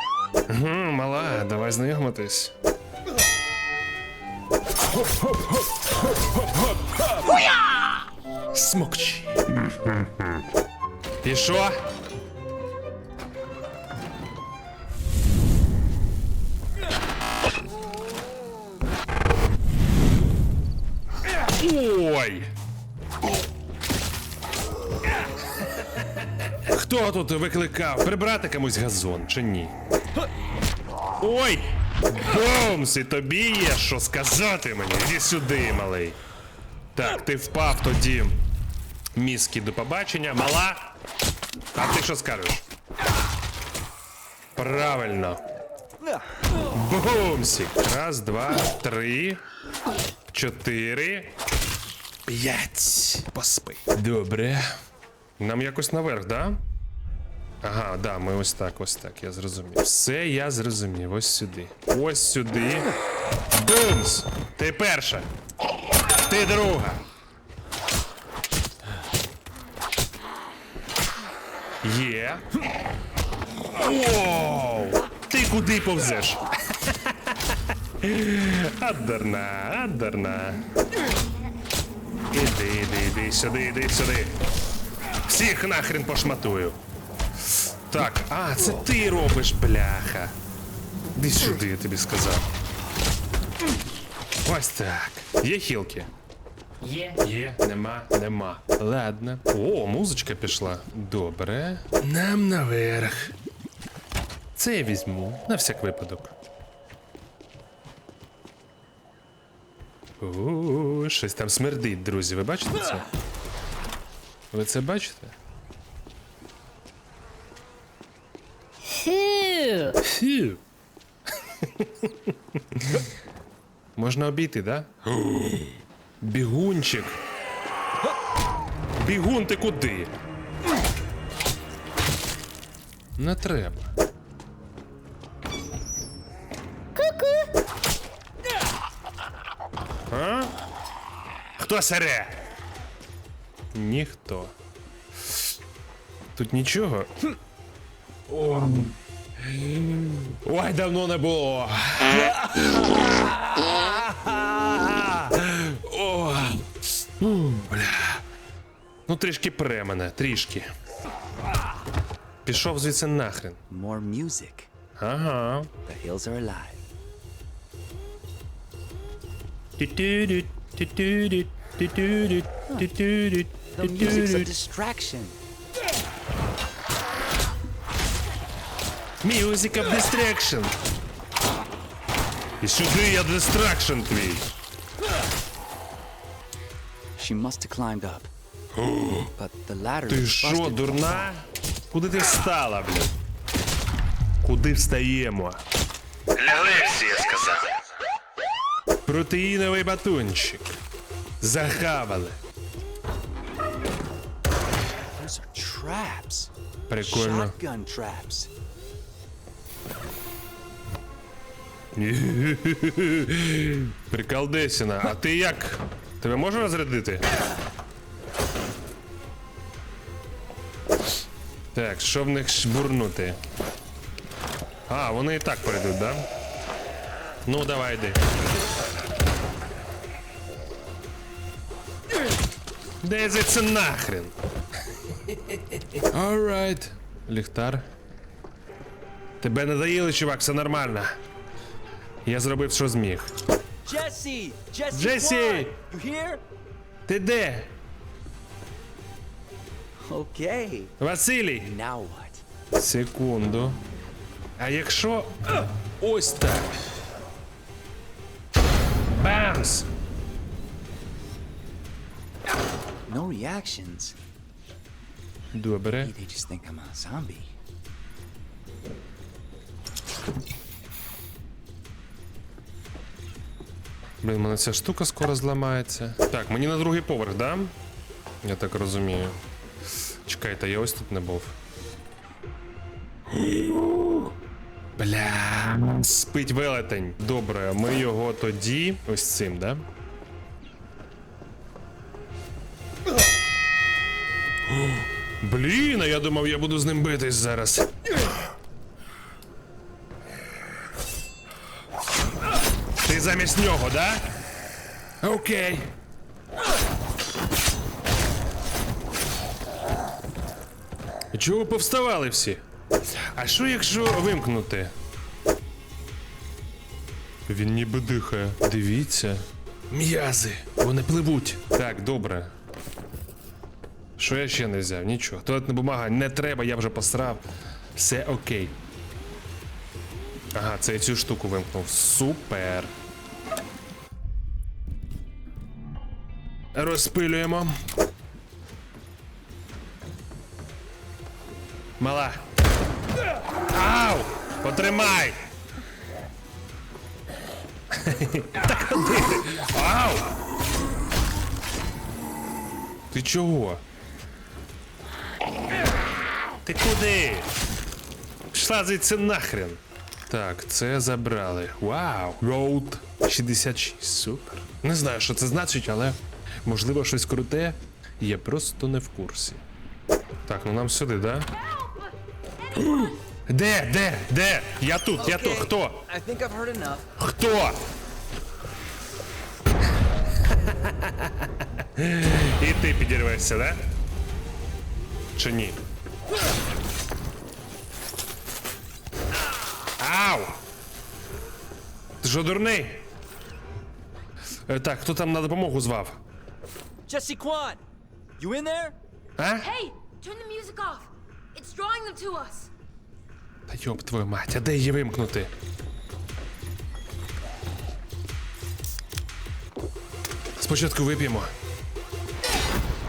Гм, мала, давай знайомитись. Смокчі. І що? Ой! Хто тут викликав? Прибрати комусь газон чи ні? Ой! Бомс, і тобі є що сказати мені. Іди сюди, малий. Так, ти впав тоді. Мізки до побачення. Мала. А ти що скажеш? Правильно. Бомсик. Раз, два, три, чотири, п'ять. Поспи. Добре. Нам якось наверх, да? Ага, да, ми ось так, ось так, я зрозумів. Все, я зрозумів. Ось сюди. Ось сюди. Бумс! Ти перша. Ти друга. Є. Оу! Ти куди повзеш? Адерна, адерна. Іди, іди, іди сюди, іди сюди. Всіх нахрен пошматую. Так, а, це ти робиш, бляха. Іди сюди, я тобі сказав. Ось так. Є хілки? Є. Є, нема, нема. Ладно. О, музичка пішла. Добре. Нам наверх. Це я візьму, на всяк випадок. О, щось там смердить, друзі. Ви бачите це? Ви це бачите? Фью. Можна обійти, да? Бігунчик. Бігун, ти куди? Не треба. Хто сере? Ніхто. Тут нічого. Ой, давно не було. О, бля. Ну, трішки пре мене, трішки. Пішов звідси нахрен. More music. Ага. The hills are alive. Тю-тю-дю, тю-тю-дю, The music's a distraction. Music of Distraction. І сюди я дистракшн твой. She must have climbed up. But the ladder Ти is що, busted. дурна? Куди ти встала, блядь? Куди встаємо? А? Лягли всі, я сказав. Протеїновий батончик. Захавали. Those are traps. Прикольно. Shotgun traps. Приколдесина. А ти як? Тебе можна розрядити? Так, що в них шбурнути? А, вони і так прийдуть, да? Ну, давай йди. Де це нахрен? Alright. Ліхтар. Тебе не доїли, чувак, все нормально. Я зробив, що зміг. You here? Ти де? Okay. Василій! Now what? Секунду. А якщо. А, Ось так. Бамс! No reactions. Добре. They just think I'm a zombie. Блін, мене ця штука скоро зламається. Так, мені на другий поверх, да? Я так розумію. Чекайте, я ось тут не був. Бля, спить велетень. Добре, ми його тоді. Ось цим, да? Блін, я думав, я буду з ним битись зараз. Ти замість нього, да? Окей. Чого повставали всі? А що якщо вимкнути? Він ніби дихає. Дивіться. М'язи. Вони пливуть. Так, добре. Що я ще не взяв? Нічого. Туалетна бумага не треба, я вже посрав. Все окей. Ага, це я цю штуку вимкнув. Супер. Розпилюємо. Мала. Ау! Потримай! Так! Ау! Ти чого? Ти куди? Пішла звідси нахрен. Так, це забрали. Вау! Роуд 66. Супер. Не знаю, що це значить, але можливо щось круте. Я просто не в курсі. Так, ну нам сюди, да? Де? Де? Де? Я тут, я тут. Хто? I think I've heard enough. Хто? І ти підірвешся, да? Чи ні? Ау! Ти що, дурний? Е, Так, хто там на допомогу звав? Jesse Quan, you in there? А? Hey, turn the music off. It's drawing them to us. Та йоб твою мать, а де її вимкнути? Спочатку вип'ємо.